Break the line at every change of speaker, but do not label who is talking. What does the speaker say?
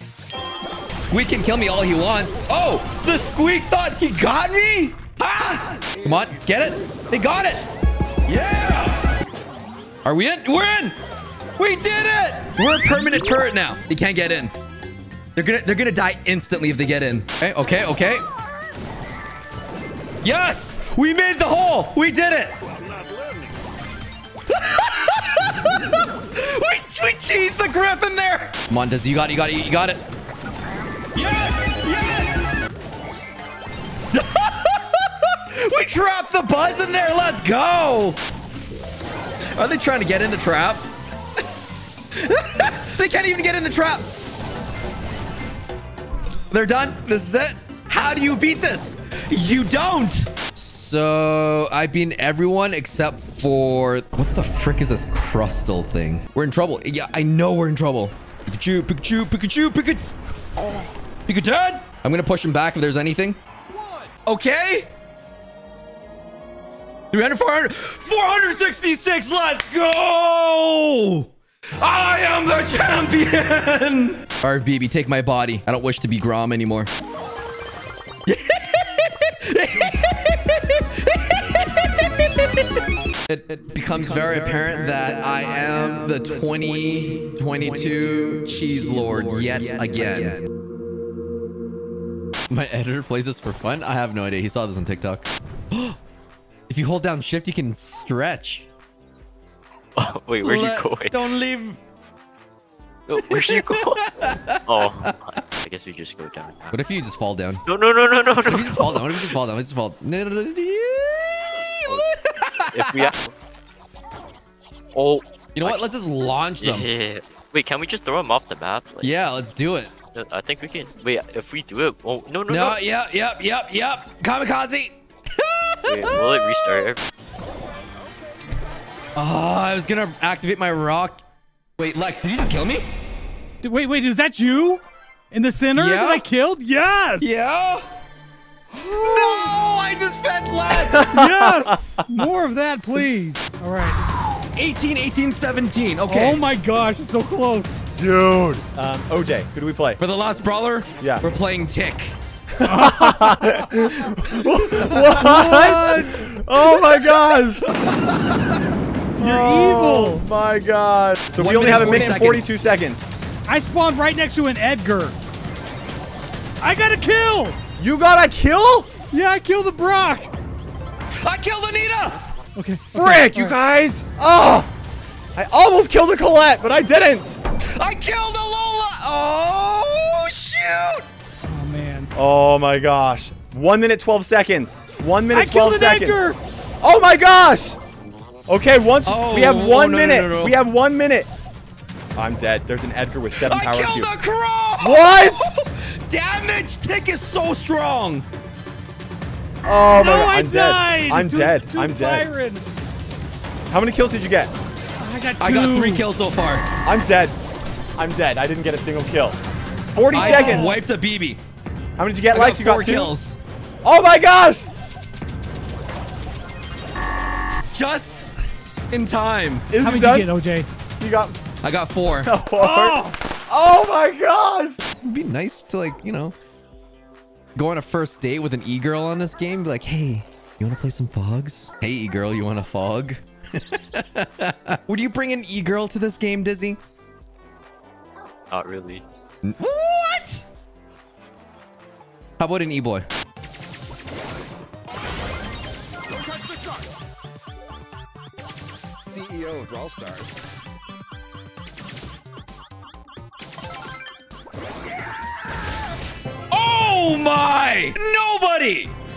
Squeak can kill me all he wants. Oh, the Squeak thought he got me. Ah! Come on, get it. They got it. Yeah. Are we in? We're in. We did it. We're a permanent turret now. They can't get in. They're gonna they're gonna die instantly if they get in. Okay, okay, okay. Yes! We made the hole! We did it! we, we cheesed the griffin there! Come on, Dizzy, you got it, you got it, you got it. Yes! Yes! we trapped the buzz in there, let's go! Are they trying to get in the trap? they can't even get in the trap. They're done. This is it. How do you beat this? You don't. So I've beaten everyone except for what the frick is this crustal thing? We're in trouble. Yeah, I know we're in trouble. Pikachu, Pikachu, Pikachu, Pikachu. Pikachu. I'm gonna push him back if there's anything. Okay. 300, 400, 466. Let's go. I am the champion! Alright, BB, take my body. I don't wish to be Grom anymore. it, it becomes very apparent that I am the 2022 Cheese Lord yet again. My editor plays this for fun? I have no idea. He saw this on TikTok. if you hold down shift, you can stretch.
Oh, wait, where are you going?
Don't leave.
Oh, Where's you going? oh, I guess we just go down.
What if you just fall down?
No, no, no, no, no,
What if you
no.
just fall down? What if you just fall down? What if you just fall? No, no, no, no.
if we have... Oh,
You know what? Let's just launch them.
yeah. Wait, can we just throw them off the map? Like,
Yeah, let's do it.
Uh, I think we can. Wait, if we do it, oh no, no,
No,
no.
yep, yep, yep, yep. Kamikaze.
Wait, will it restart?
Oh, I was gonna activate my rock. Wait, Lex, did you just kill me?
D- Wait, wait, is that you? In the center
Yeah.
that I killed? Yes!
Yeah. No, I just fed Lex.
Yes! More of that, please. All right.
18, 18, 17. Okay.
Oh my gosh, it's so close.
Dude. Um, OJ, who do we play?
For the last brawler,
Yeah.
we're playing Tick.
What? oh my gosh.
You're
Oh
evil.
my god. So
One
we only have a
40
minute and 42 seconds.
I spawned right next to an Edgar. I got a kill!
You got a kill?
Yeah, I killed the Brock.
I killed a Nita.
Okay.
Frick, you guys. Oh. I almost killed a Colette, but I didn't.
I killed a Lola. Oh, shoot.
Oh man.
Oh my gosh. One minute, 12 seconds. One minute,
I killed
12
an
seconds.
Edgar.
Oh my gosh. Okay, once
Oh,
we have one
no, no,
minute.
no, no.
We have one minute. I'm dead. There's an Edgar with seven
I
power
killed
cubes.
a crow.
What?
Damage Tick is so strong.
Oh
no,
my god,
I
I'm
died.
dead. I'm
to,
dead.
To
I'm dead. How many kills did you get?
I got two.
I got three kills so far.
I'm dead. I'm dead. I didn't get a single kill. 40
I
seconds.
wiped a BB.
How many did you get,
I
Lex?
got
You got
four
two?
kills.
Oh my gosh!
Just in time.
Is
How many did you get, OJ?
You got
I got four.
Oh,
Oh my gosh!
It'd be nice to like, you know, go on a first date with an e-girl on this game. Be like, hey, you want to play some fogs? Hey, e-girl, you want a fog? Would you bring an e-girl to this game, Dizzy?
Not really.
What? How about an e-boy?
CEO of Brawl Stars.
Oh my! Nobody!